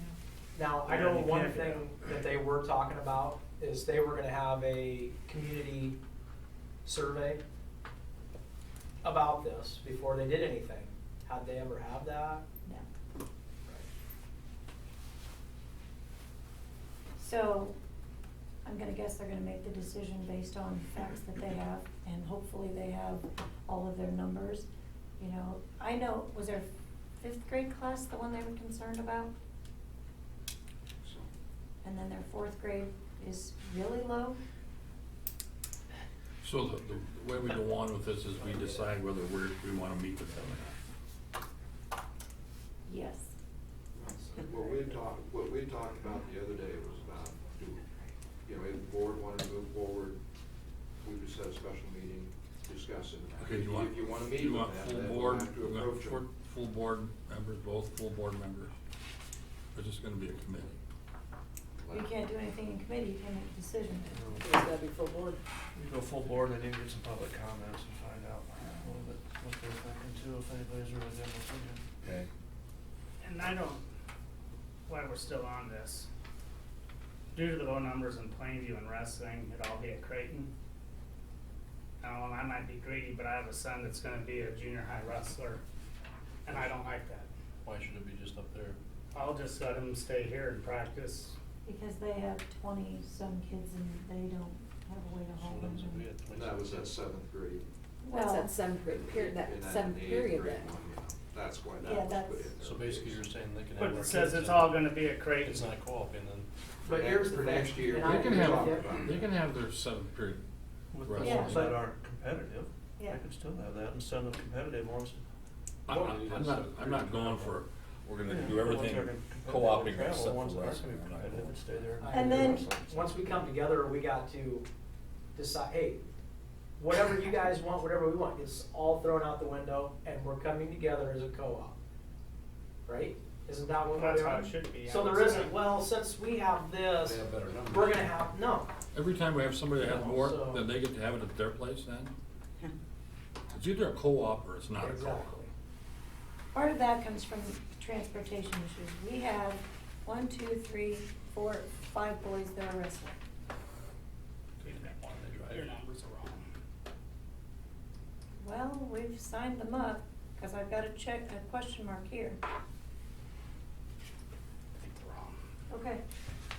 Now, I Yeah, know you one can't get thing that they were talking about is they were gonna have a community survey about this before they did anything. Had they ever have that? No. So I'm gonna guess they're gonna make the decision based on facts that they have, and hopefully they have all of their numbers. You know, I know, was their fifth grade class the one they were concerned about? And then their fourth grade is really low? So the, the way we go on with this is we decide whether we're, we wanna meet with them or Yes. What we had talked, what we had talked about the other day was about, do, you know, if the board wanted to move forward, we would set a special meeting, discuss it. not. Okay, do you want? If you wanna meet do you with want them, full then we'll board- have to you want approach full- them. Full board members, both full board members. It's just gonna be a committee. You can't do anything in committee, you can't make a decision. It's gotta be full board. You go full board, and then get some public comments and find out a little bit what they're thinking too, if anybody's really got an opinion. Okay. And I don't, why we're still on this, due to the low numbers in Plainview and wrestling, it'd all be at Creighton. Now, and I might be greedy, but I have a son that's gonna be a junior high wrestler, and I don't like that. Why should it be just up there? I'll just let him stay here and practice. Because they have twenty-some kids and they don't have a way to So hold them. that's what we had, And that was that seventh grade. That's Well. that some period, that and some the eighth period grade then. one, you know, That's why Yeah, that was put that's- in there. So basically you're saying they can have. But more it says kids it's and all gonna be at Creighton. It's not co-oping then. For But next- here's the For thing, next year. and we I They can can have, talk about they that. can have their seventh period. With Right. Yeah. ones that aren't competitive, they Yeah. can still have that, and some of the competitive ones, I'm not, I'm not, I'm not going for, we're gonna do Yeah, the ones everything that are gonna compete, they co-opting travel, except the for ones that aren't wrestling. gonna be We're not competitive going. and stay there. And then- Once we come together, we got to decide, hey, whatever you guys want, whatever we want, it's all thrown out the window and we're coming together as a co-op. Right? Isn't that what we're That's how doing? it should be, I So would there say. isn't, well, since we have this, They have better numbers. we're gonna have, no, Every time we have somebody that has No, so- more, then they get to have it at their place then? It's either a co-op or it's not a co-op. exactly. Part of that comes from transportation issues. We have one, two, three, four, five boys that are wrestling. Your numbers are wrong. Well, we've signed them up, cause I've got a check, a question mark here. I think they're wrong. Okay.